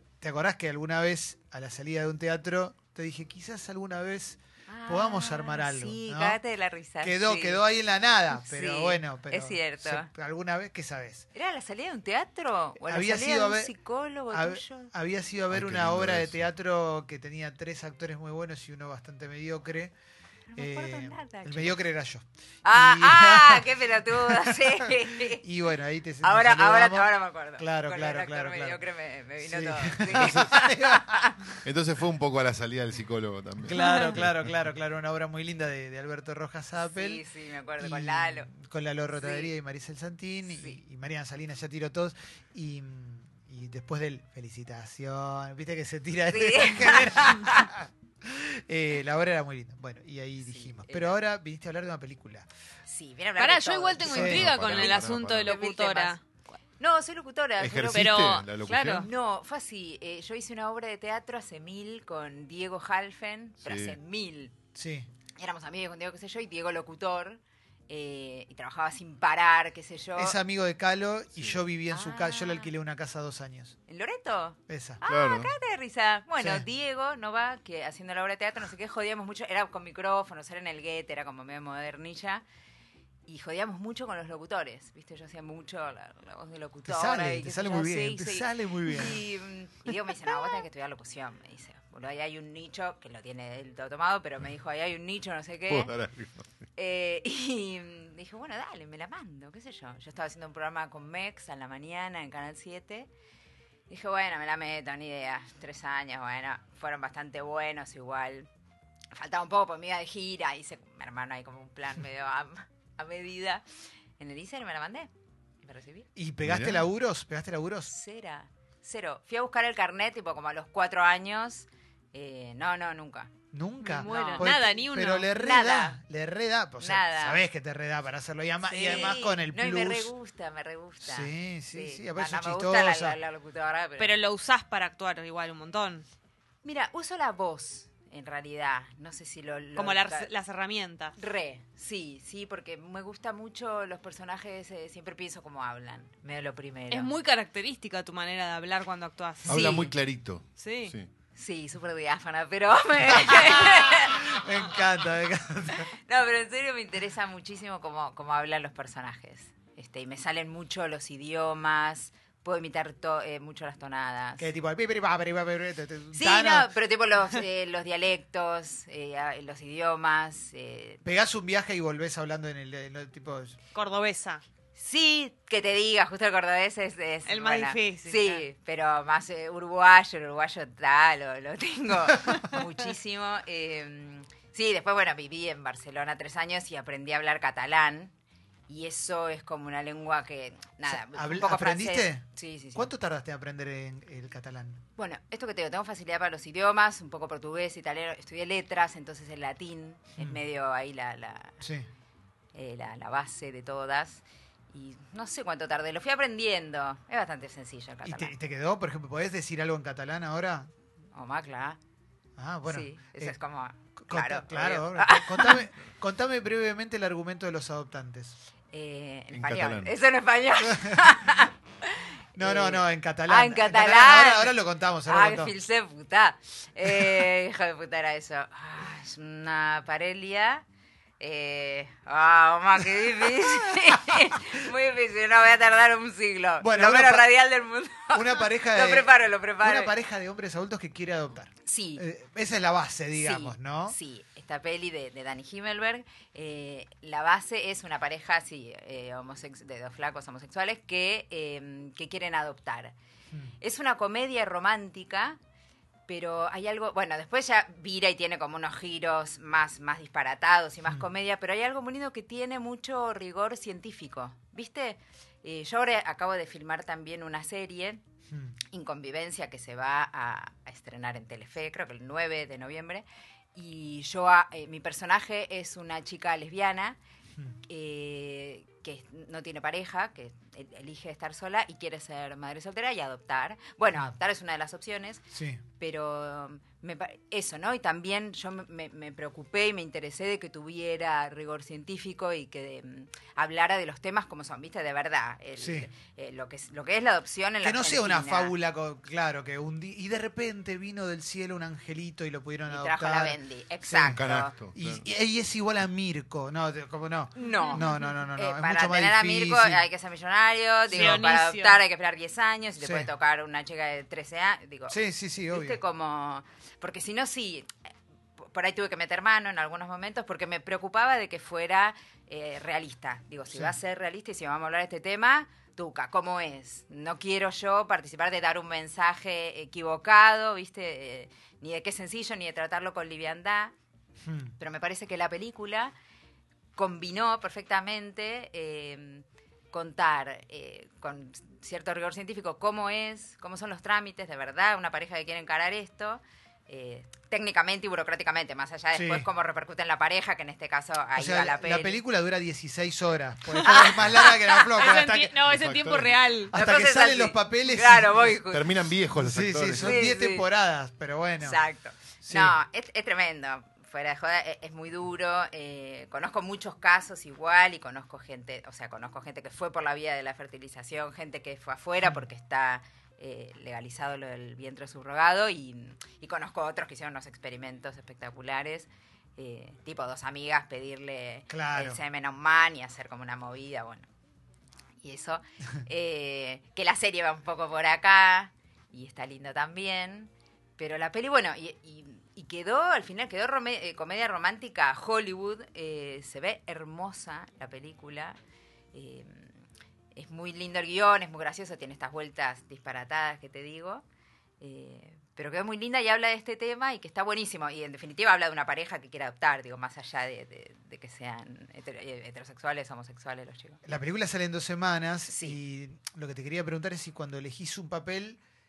¿te acordás que alguna vez a la salida de un teatro te dije, quizás alguna vez Ah, Podamos armar algo, Sí, ¿no? cagate de la risa. quedó, Ah, sí. quedó ahí en la nada? Pero Sí, bueno, pero es cierto. se- alguna vez, ¿qué sabes? ¿Era la salida de un teatro? ¿O la Había salida sido de a un ver- psicólogo Hab- tuyo? había sido a ver Ay, qué una lindo obra de eso. teatro que tenía tres actores muy buenos y uno bastante mediocre. No me acuerdo Eh, nada. el chico. mediocre era yo. Ah, y- ah, qué pelotuda, sí. Y bueno, ahí te te Ahora, ahora, saludamos. ahora me acuerdo. Claro, Con claro, el claro, actor claro. mediocre me, me vino Sí. todo. Sí. Entonces fue un poco a la salida del psicólogo también. Claro, claro, claro, claro. Una obra muy linda de, de Alberto Rojas Apple. Sí, sí, me acuerdo, y- con Lalo. Con Lalo Rotadería Sí. y Maricel Santín y- Sí. y, Mariana Salinas ya tiró todos. Y, y después del felicitación, viste que se tira Sí. Eh, la obra era muy linda. Bueno, y ahí Sí, dijimos. era. Pero ahora viniste a hablar de una película. Sí, mira, Pará, yo igual tengo Sí. intriga No, con pará, el pará, asunto pará. de locutora. No, soy locutora. soy ¿Ejerciste Pero- la locución? claro. No, fue así. eh, yo hice una obra de teatro hace mil con Diego Halfen, pero Sí. hace mil. Sí. Éramos amigos con Diego, qué sé yo, y Diego locutor. eh, y trabajaba sin parar, qué sé yo. Es amigo de Calo y Sí. yo vivía en su casa. Yo le Ah. alquilé una casa dos años. ¿En Loreto? Esa. Claro. Cagate de risa. Bueno, Sí. Diego no va, que haciendo la obra de teatro, no sé qué, jodíamos mucho. Era con micrófonos, era en el guete, era como medio modernilla. Y jodíamos mucho con los locutores, ¿viste? Yo hacía mucho la, la voz de Te locutora. sale, y te qué sé sale yo, muy sí, bien. Te sí. sale muy bien. Y, mm, y Diego me dice, no, vos tenés que estudiar locución, me dice. Boludo, ahí hay un nicho, que lo tiene él todo tomado, pero me dijo, ahí hay un nicho, no sé qué. Puedo dar algo. Eh, y mm, dije, bueno, dale, me la mando, qué sé yo. Yo estaba haciendo un programa con Mex a la mañana en Canal 7. Dije, bueno, me la meto, ni idea. Tres años, bueno, fueron bastante buenos igual. Faltaba un poco, pues me iba de gira, hice, mi hermano, hay como un plan medio a, a medida. En el ICER me la mandé y me recibí. ¿Y pegaste Mirá. laburos? ¿Pegaste laburos? Cera, cero. Fui a buscar el carnet, tipo como a los cuatro años. Eh, no, no, nunca. Nunca. Me Bueno, No. Porque- nada, ni uno. Pero le reda, Nada. le reda, o sea, Nada. sabés que te reda para hacerlo y, ama- y Sí. además con el no, plus. y me re gusta, me re gusta. Sí, sí, sí, aparte No, sos no, me gusta chistosa. la, la- la locutora, pero... Pero lo usás para actuar igual un montón. Mira, uso la voz, en realidad. No sé si lo... lo- Como la- las herramientas. Re, sí, sí, porque me gusta mucho los personajes, eh, siempre pienso cómo hablan, me lo primero. Es muy característica tu manera de hablar cuando actuás. Ah, Sí. Habla muy clarito. Sí. Sí. Sí, súper diáfana, pero me- Me encanta, me encanta. No, pero en serio me interesa muchísimo cómo, cómo hablan los personajes. Este, y me salen mucho los idiomas, puedo imitar to- eh, mucho las tonadas. Que tipo, pi, pi, pa, pi, pa, pi, pi, te- te- Sí, Tano, no, pero tipo los, eh, los dialectos, eh, a- los idiomas. eh. Pegás un viaje y volvés hablando en el, en el tipo. Cordobesa. Sí, que te diga, justo el cordobés es... es, El más difícil, Sí, claro. pero más eh, uruguayo, el uruguayo tal, lo, lo tengo muchísimo. eh, sí, después, bueno, viví en Barcelona tres años y aprendí a hablar catalán. Y eso es como una lengua que, nada, O sea, habl- un poco ¿aprendiste? francés. Sí, sí, sí. ¿Cuánto tardaste en aprender en- el catalán? Bueno, esto que te digo, tengo facilidad para los idiomas, un poco portugués, italiano, estudié letras, entonces el latín es Mm. medio ahí la, la, Sí. eh, la, la base de todas. Y no sé cuánto tardé, lo fui aprendiendo. Es bastante sencillo el ¿Y te, catalán. te quedó? Por ejemplo, ¿podés decir algo en catalán ahora? O macla, Ah, bueno. sí, eso eh, es como... conta- Claro, claro. obvio. ahora, co- Contame, contame brevemente el argumento de los adoptantes. eh, en En español, catalán. eso en español. No, Eh, no, no, en catalán. ah, en catalán. Ahora, ahora lo contamos, ahora Ah, lo contamos. fills de puta. Eh, hijo de puta era eso. Ah, es una parelia. Eh, ah, mamá, qué difícil. Muy difícil, no voy a tardar un siglo. Bueno, lo una menos pa- radial del mundo. Una pareja Lo de. preparo, lo preparo. Una pareja de hombres adultos que quiere adoptar. Sí. Eh, esa es la base, digamos, sí, ¿no? Sí, esta peli de, de Danny Himmelberg, eh, la base es una pareja así, eh, homosex- de dos flacos homosexuales que, eh, que quieren adoptar. Mm. Es una comedia romántica Pero hay algo, bueno, después ya vira y tiene como unos giros más, más disparatados y más Mm. comedia, pero hay algo bonito que tiene mucho rigor científico. ¿Viste? Eh, yo ahora acabo de filmar también una serie, Mm. Inconvivencia, que se va a, a estrenar en Telefe, creo que el 9 de noviembre. Y yo, a- eh, mi personaje es una chica lesbiana Mm. eh, que no tiene pareja, que e- elige estar sola y quiere ser madre soltera y adoptar. Bueno, adoptar es una de las opciones, Sí. pero um, me pa- eso, ¿no? Y también yo me- me, me preocupé y me interesé de que tuviera rigor científico y que mm, hablara de los temas como son, ¿viste? De verdad. el- Sí. eh, lo, que es, lo que es la adopción en la Que no sea una Argentina. fábula, co- claro, que un di- y de repente vino del cielo un angelito y lo pudieron Y adoptar. trajo a la Bendy, Un exacto. canasto. Y, claro. y- y es igual a Mirko, no, de- como no. no. No, no, no, no, no, Eh, es para mucho más tener a difícil. Mirko hay que ser millonario, digo, para Dionisio. adoptar hay que esperar 10 años, y te Sí. puede tocar una chica de 13 años, digo, Sí, sí, sí, obvio. ¿Viste? Como. Porque si no, sí. eh, p- Por ahí tuve que meter mano en algunos momentos porque me preocupaba de que fuera eh, realista. Digo, si Sí. va a ser realista y si vamos a hablar de este tema, Tuca, ¿cómo es? No quiero yo participar de dar un mensaje equivocado, ¿viste? Eh, ni de qué sencillo, ni de tratarlo con liviandad Mm. pero me parece que la película combinó perfectamente eh, contar eh, con cierto rigor científico cómo es, cómo son los trámites de verdad, una pareja que quiere encarar esto. eh, técnicamente y burocráticamente, más allá de Sí. después cómo repercute en la pareja, que en este caso ahí O sea, va la, la peli. película dura 16 horas. por eso es más larga que la floja. Es en hasta tie- que, Ah, no, es Exacto. en tiempo real. hasta Una que cosa es salen así. los papeles. Claro, voy. ju- Terminan viejos los Sí, sí, actores. ¿eh? son Sí, 10 sí. temporadas, pero bueno. Exacto. Sí. No, es, es tremendo. Fuera de joda, e, es, es muy duro. eh, conozco muchos casos igual y conozco gente, o sea, conozco gente que fue por la vía de la fertilización, gente que fue afuera Mm. porque está eh, legalizado lo del vientre subrogado y, y conozco otros que hicieron unos experimentos espectaculares. eh, tipo dos amigas pedirle Claro. el semen a un man y hacer como una movida, bueno. Y eso, eh, que la serie va un poco por acá y está lindo también. Pero la peli, bueno, y, y- y quedó, al final quedó rome- eh, comedia romántica Hollywood. eh, se ve hermosa la película. eh, es muy lindo el guión, es muy gracioso, tiene estas vueltas disparatadas que te digo. eh, pero quedó muy linda y habla de este tema y que está buenísimo. Y en definitiva habla de una pareja que quiere adoptar, digo, más allá de, de- de que sean hetero- eh, heterosexuales, homosexuales los chicos. La película sale en dos semanas Sí. y lo que te quería preguntar es si cuando elegís un papel,